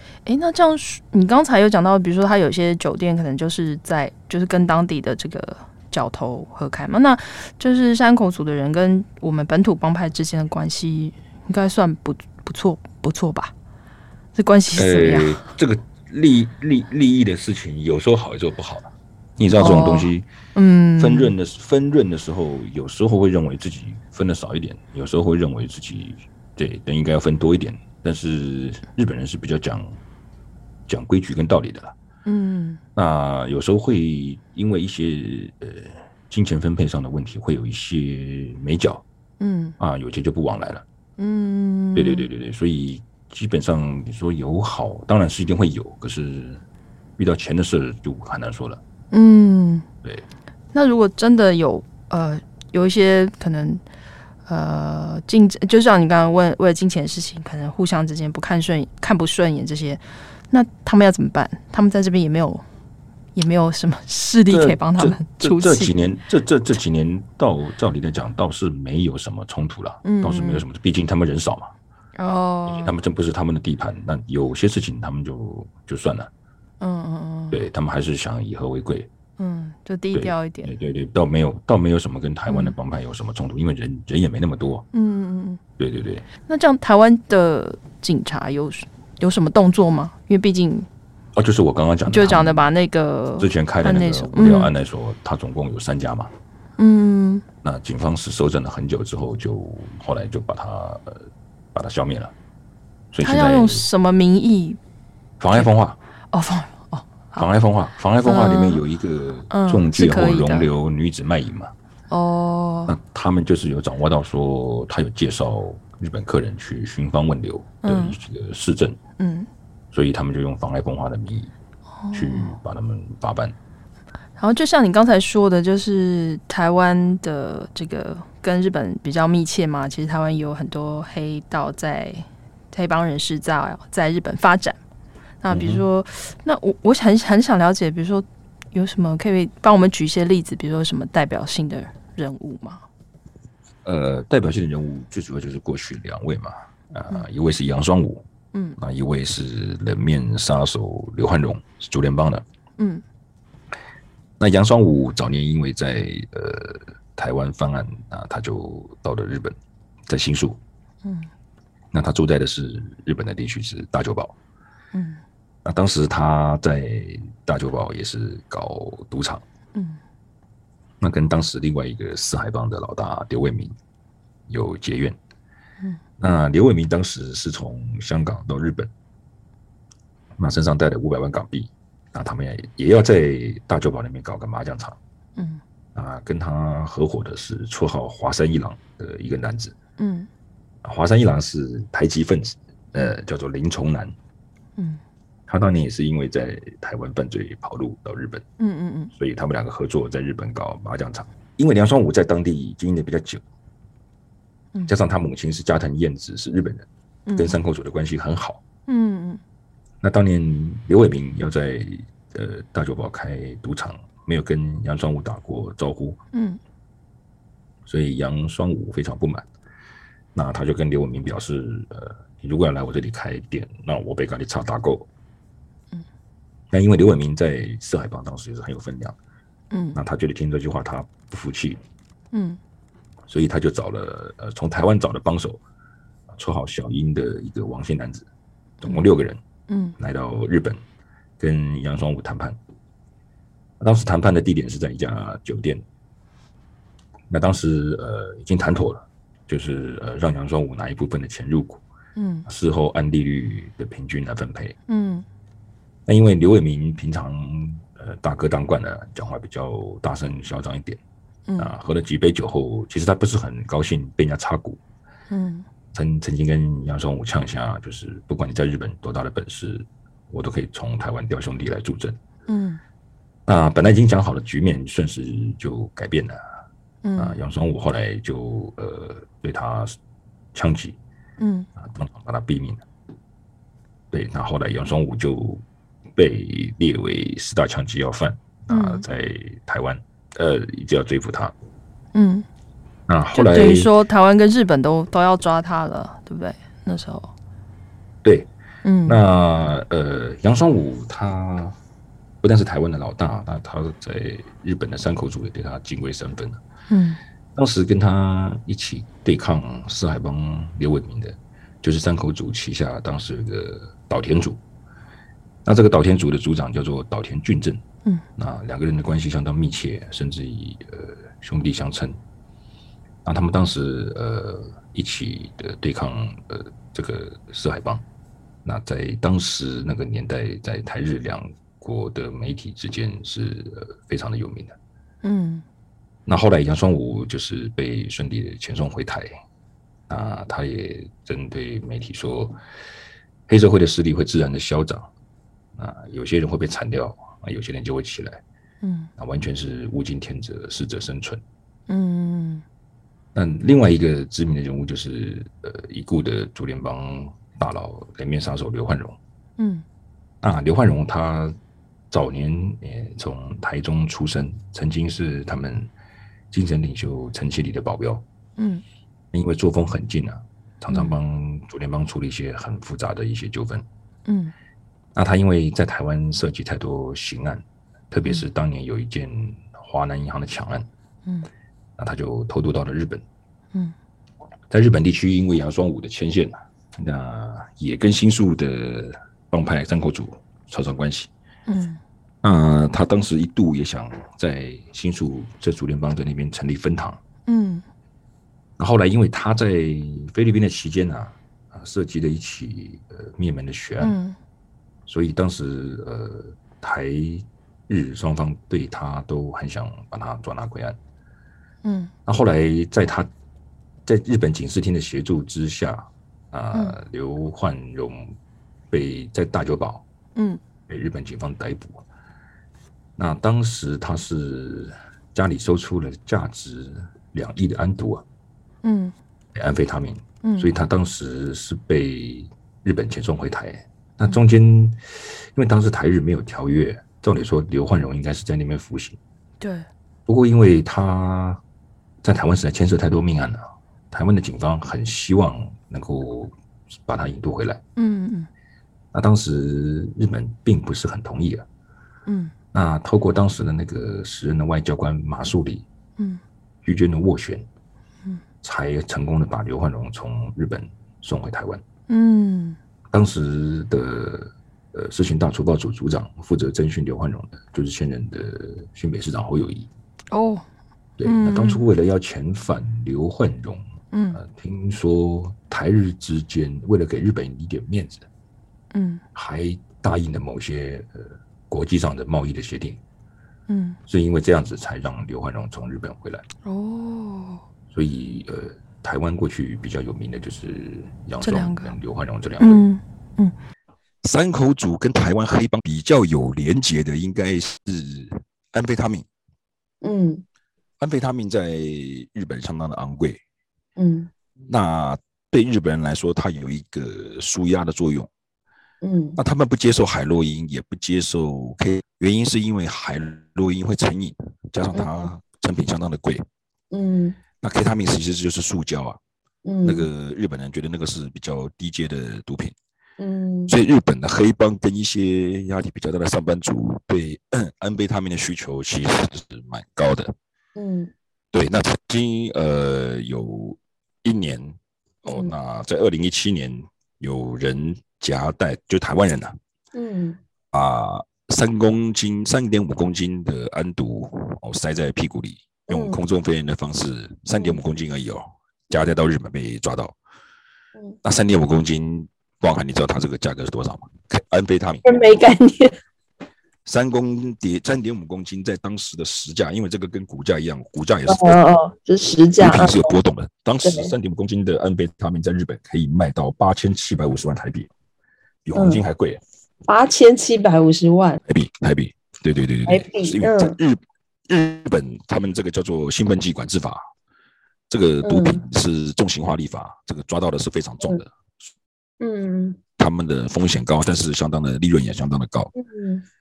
哎，那这样说你刚才有讲到，比如说他有些酒店可能就是在就是跟当地的这个。角头合开嘛，那就是山口组的人跟我们本土帮派之间的关系，应该算不不错不错吧？这关系是怎么样？呃，这个利利利益的事情，有时候好，有时候不好了。你知道这种东西嗯，分润的分润的时候，有时候会认为自己分的少一点，有时候会认为自己对人应该要分多一点。但是日本人是比较讲讲规矩跟道理的啦。嗯那有时候会因为一些呃金钱分配上的问题，会有一些美角嗯啊，有些就不往来了。嗯，对对对，对对，所以基本上你说有好，当然是一定会有，可是遇到钱的事儿就很难说了。嗯，对。那如果真的有呃有一些可能呃竞，就像你刚刚问为了金钱的事情，可能互相之间不看顺看不顺眼这些，那他们要怎么办？他们在这边也没有也没有什么势力可以帮他们这出这几气。年，这这这几年到照理来讲，倒是没有什么冲突了，嗯倒是没有什么，毕竟他们人少嘛，哦，他们真不是他们的地盘，那有些事情他们就就算了，嗯嗯嗯对他们还是想以和为贵。嗯，就低调一点对。对对，倒没有倒没有什么跟台湾的帮派有什么冲突，因为人人也没那么多。嗯嗯嗯。对对对，那这样台湾的警察有有什么动作吗？因为毕竟哦，就是我刚刚讲的，就讲的？把那个之前开的案那内个所无聊嗯案来说，他总共有三家嘛。嗯那警方是搜证了很久之后就，后来就把它呃把它消灭了。所以他现要在用什么名义？妨碍风化，哦，放哦，妨碍风化，妨碍风化里面有一个嗯重是介可或以的容留女子卖淫嘛，哦，那他们就是有掌握到说他有介绍日本客人去寻访问流的嗯一个市政，嗯，所以他们就用妨碍风化的名义哦去把他们法办。然后就像你刚才说的，就是台湾的这个跟日本比较密切嘛，其实台湾有很多黑道在黑帮人士在在日本发展。那比如说，那我我很很想了解，比如说有什么可以帮我们举一些例子，比如说什么代表性的人物吗？呃，代表性的人物最主要就是过去两位嘛，啊、一位是杨双武，嗯，啊，一位是冷面杀手刘汉荣，是竹联帮的。嗯那杨双武早年因为在呃台湾犯案啊，他就到了日本，在新宿。嗯那他住在的是日本的地区是大久保。嗯那当时他在大久保也是搞赌场，嗯那跟当时另外一个四海帮的老大刘伟明有结怨。嗯，那刘伟明当时是从香港到日本，那身上带了五百万港币，那他们也也要在大久保那边搞个麻将场。嗯啊，跟他合伙的是绰号华山一郎的一个男子。嗯啊华山一郎是台籍分子，呃，叫做林崇南。嗯他当年也是因为在台湾犯罪跑路到日本，嗯嗯所以他们两个合作在日本搞麻将场。因为梁双武在当地经营的比较久嗯，加上他母亲是加藤燕子，是日本人，嗯，跟山口组的关系很好。嗯那当年刘伟明要在呃大久保开赌场，没有跟杨双武打过招呼，嗯所以杨双武非常不满。那他就跟刘文明表示，呃，你如果要来我这里开店，那我被咖喱叉打够。嗯，那因为刘文明在四海帮当时也是很有分量，嗯那他觉得听这句话他不服气，嗯所以他就找了呃从台湾找的帮手，绰号小英的一个王姓男子，总共六个人嗯来到日本，跟杨双武谈判。当时谈判的地点是在一家酒店，那当时呃已经谈妥了，就是呃让杨双武拿一部分的钱入股，嗯事后按利率的平均来分配。嗯那因为刘伟明平常呃大哥当惯了，讲话比较大声嚣张一点嗯啊，喝了几杯酒后，其实他不是很高兴被人家插股，嗯曾曾经跟杨双武呛一下，就是不管你在日本多大的本事，我都可以从台湾调兄弟来助阵。嗯那本来已经讲好的局面，瞬时就改变了。啊，嗯杨双武后来就呃对他枪击嗯啊，当场把他毙命了。对，那后来杨双武就被列为十大枪击要犯啊，嗯在台湾呃一直要追捕他。嗯，那后就来等于说台湾跟日本都都要抓他了，对不对？那时候，对嗯那呃，杨双武他不但是台湾的老大，那他在日本的山口组也对他敬畏三分。嗯当时跟他一起对抗四海帮刘伟明的，就是山口组旗下当时有一个岛田组。那这个岛田组的组长叫做岛田俊正，嗯，那两个人的关系相当密切，甚至以呃兄弟相称。那他们当时呃一起的对抗呃这个四海帮，那在当时那个年代，在台日两国的媒体之间是、呃、非常的有名的。嗯那后来杨双武就是被顺利的遣送回台，那他也针对媒体说，黑社会的势力会自然的消长，啊，有些人会被铲掉，啊，有些人就会起来，嗯那完全是物竞天择，适者生存。嗯那另外一个知名的人物就是呃已故的竹联帮大佬人面杀手刘焕荣。嗯啊，刘焕荣他早年也从台中出生，曾经是他们精神领袖陈其礼的保镖。嗯因为作风很近啊，常常嗯帮主联帮处理一些很复杂的一些纠纷。嗯那他因为在台湾涉及太多刑案，特别是当年有一件华南银行的抢案，嗯那他就偷渡到了日本。嗯在日本地区，因为杨双武的牵线啊，那也跟新宿的帮派山口组扯上关系。嗯那他当时一度也想在新宿这主联帮在那边成立分堂，嗯那后来因为他在菲律宾的期间呢、啊，涉及了一起呃灭门的血案，嗯所以当时呃台日双方对他都很想把他抓拿归案。嗯那后来在他在日本警视厅的协助之下，啊、刘焕荣被在大久保嗯被日本警方逮捕。那当时他是家里搜出了价值两亿的安毒啊，嗯安非他命，嗯，所以他当时是被日本遣送回台。那中间，因为当时台日没有条约，照理说刘焕荣应该是在那边服刑。对，不过因为他在台湾实在牵涉太多命案了，台湾的警方很希望能够把他引渡回来。嗯那当时日本并不是很同意啊。嗯那透过当时的那个时任的外交官马树里嗯居间的斡旋嗯，才成功的把刘焕荣从日本送回台湾。嗯当时的呃事情大除暴组组长负责征询刘焕荣的，就是现任的新北市长侯友谊。哦，对，嗯那当初为了要遣返刘焕荣，嗯呃，听说台日之间为了给日本一点面子，嗯还答应了某些呃国际上的贸易的协定，嗯是因为这样子才让刘焕荣从日本回来。哦，所以呃，台湾过去比较有名的就是杨这两松个跟刘焕荣这两位。嗯山口组跟台湾黑帮比较有连结的，应该是安非他命。嗯安非他命在日本相当的昂贵，嗯那对日本人来说，它有一个舒压的作用。嗯那他们不接受海洛因，也不接受 K，原因是因为海洛因会成瘾，加上它成品相当的贵。嗯那 K 他命其实就是塑胶啊，嗯，那个日本人觉得那个是比较低阶的毒品。嗯所以日本的黑帮跟一些压力比较大的上班族对安非他命的需求其实是蛮高的。嗯对，那曾经呃有一年哦，嗯那在二零一七年有人夹带就台湾人呐、嗯把三公斤三点五公斤的安毒哦塞在屁股里，用嗯空中飞人的方式，三点五嗯公斤而已哦，夹带到日本被抓到。嗯，那三点五公斤，光涵，你知道它这个价格是多少吗？安非他命。真没概念。三公跌三点五公斤，在当时的实价，因为这个跟股价一样，股价也是哦哦，这实股价啊品，是有波动的。当时对三点五公斤的安倍他命在日本可以卖到八千七百五十万台币，比黄金还贵，八千七百五十万。台币台币。对对对对台对，币嗯是因为在日日本他们这个叫做兴奋剂管制法，这个毒品是重型化立法，这个抓到的是非常重的，嗯他们的风险高，但是相当的利润也相当的高。嗯